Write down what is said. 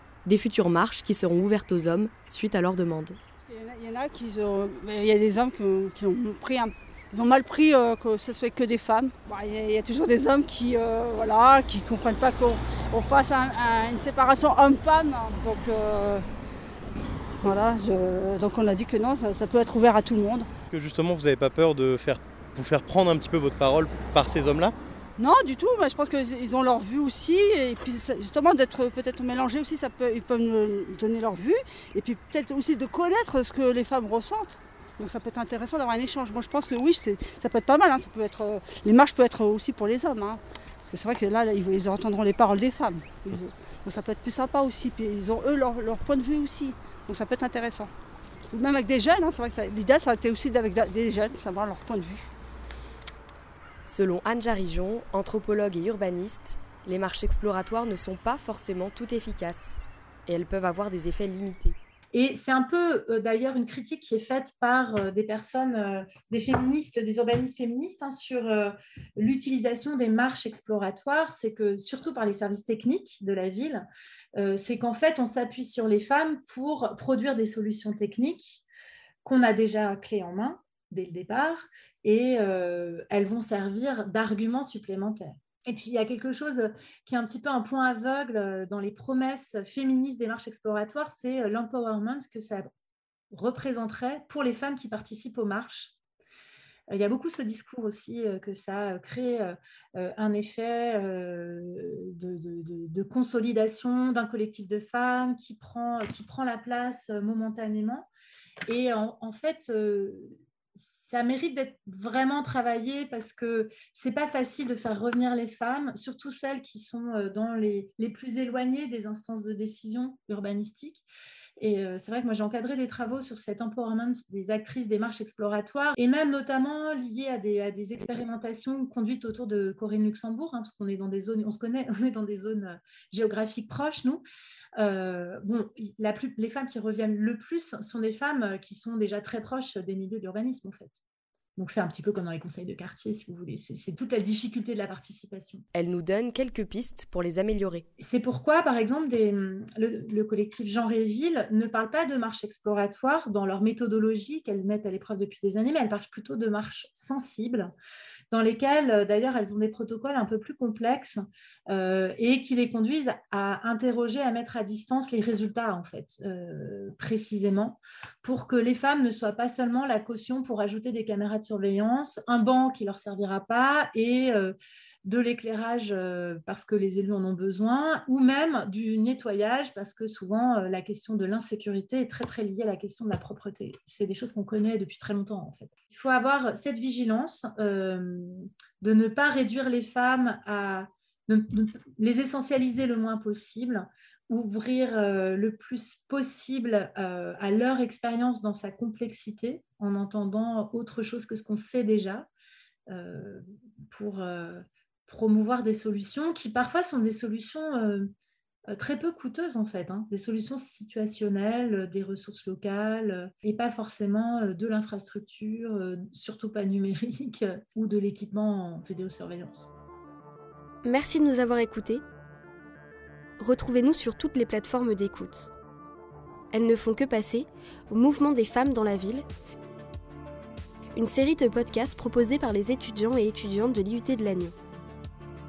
Des futures marches qui seront ouvertes aux hommes suite à leur demande. Il y en a qui ont, y a des hommes qui ont, pris ils ont mal pris euh, que ce soit que des femmes. Il, y a, toujours des hommes qui euh, voilà, qui comprennent pas qu'on fasse une séparation homme-femme. Donc euh, voilà, donc on a dit que non, ça, peut être ouvert à tout le monde. Que justement vous n'avez pas peur de faire, vous faire prendre un petit peu votre parole par ces hommes-là? Non, du tout. je pense qu'ils ont leur vue aussi. Et puis justement, d'être peut-être mélangés aussi, ça peut, ils peuvent nous donner leur vue. Et puis peut-être aussi de connaître ce que les femmes ressentent. Donc ça peut être intéressant d'avoir un échange. Moi, je pense que oui, ça peut être pas mal. Hein. Ça peut être, euh, les marches peuvent être aussi pour les hommes. Hein. Parce que c'est vrai que là, ils, entendront les paroles des femmes. Donc ça peut être plus sympa aussi. Puis ils ont eux leur, point de vue aussi. Donc ça peut être intéressant. Ou même avec des jeunes. Hein. C'est vrai que l'idée, ça a été aussi avec des jeunes, savoir leur point de vue. Selon Anne Jarijon, anthropologue et urbaniste, les marches exploratoires ne sont pas forcément toutes efficaces et elles peuvent avoir des effets limités. Et c'est un peu euh, d'ailleurs une critique qui est faite par euh, des personnes, euh, des féministes, des urbanistes féministes hein, sur l'utilisation des marches exploratoires. C'est que, surtout par les services techniques de la ville, c'est qu'en fait, on s'appuie sur les femmes pour produire des solutions techniques qu'on a déjà clés en main dès le départ et euh, elles vont servir d'arguments supplémentaires. Et puis, il y a quelque chose qui est un petit peu un point aveugle euh, dans les promesses féministes des marches exploratoires, c'est euh, l'empowerment que ça représenterait pour les femmes qui participent aux marches. Il y a beaucoup ce discours aussi que ça crée un effet de, consolidation d'un collectif de femmes qui prend, qui prend la place momentanément. Et en, en fait, ça mérite d'être vraiment travaillé parce que c'est pas facile de faire revenir les femmes, surtout celles qui sont euh, dans les, les plus éloignées des instances de décision urbanistiques. Et euh, c'est vrai que moi, j'ai encadré des travaux sur cet empowerment des actrices des marches exploratoires, et même notamment lié à des, expérimentations conduites autour de Corinne Luxembourg, hein, parce qu'on est dans des zones, on se connaît, on est dans des zones euh, géographiques proches, nous. Euh, les femmes qui reviennent le plus sont des femmes qui sont déjà très proches des milieux d'urbanisme, en fait. Donc c'est un petit peu comme dans les conseils de quartier, si vous voulez. C'est toute la difficulté de la participation. Elle nous donne quelques pistes pour les améliorer. C'est pourquoi, par exemple, des, le, collectif Jean Réville ne parle pas de marche exploratoire dans leur méthodologie qu'elles mettent à l'épreuve depuis des années, mais elles parlent plutôt de marches sensibles, dans lesquelles, euh, d'ailleurs, elles ont des protocoles un peu plus complexes euh, et qui les conduisent à interroger, à mettre à distance les résultats, en fait, euh, précisément, pour que les femmes ne soient pas seulement la caution pour ajouter des caméras de surveillance, un banc qui ne leur servira pas et de l'éclairage parce que les élus en ont besoin, ou même du nettoyage parce que souvent la question de l'insécurité est très très liée à la question de la propreté. C'est des choses qu'on connaît depuis très longtemps en fait. Il faut avoir cette vigilance de ne pas réduire les femmes à les essentialiser le moins possible, ouvrir le plus possible à leur expérience dans sa complexité en entendant autre chose que ce qu'on sait déjà. pour, promouvoir des solutions qui parfois sont des solutions euh, euh, très peu coûteuses en fait, hein. des solutions situationnelles, euh, des ressources locales et pas forcément de l'infrastructure, surtout pas numérique ou de l'équipement en vidéosurveillance. Merci de nous avoir écoutés. Retrouvez-nous sur toutes les plateformes d'écoute. Elles ne font que passer au mouvement des femmes dans la ville, une série de podcasts proposés par les étudiants et étudiantes de l'IUT de Lannion.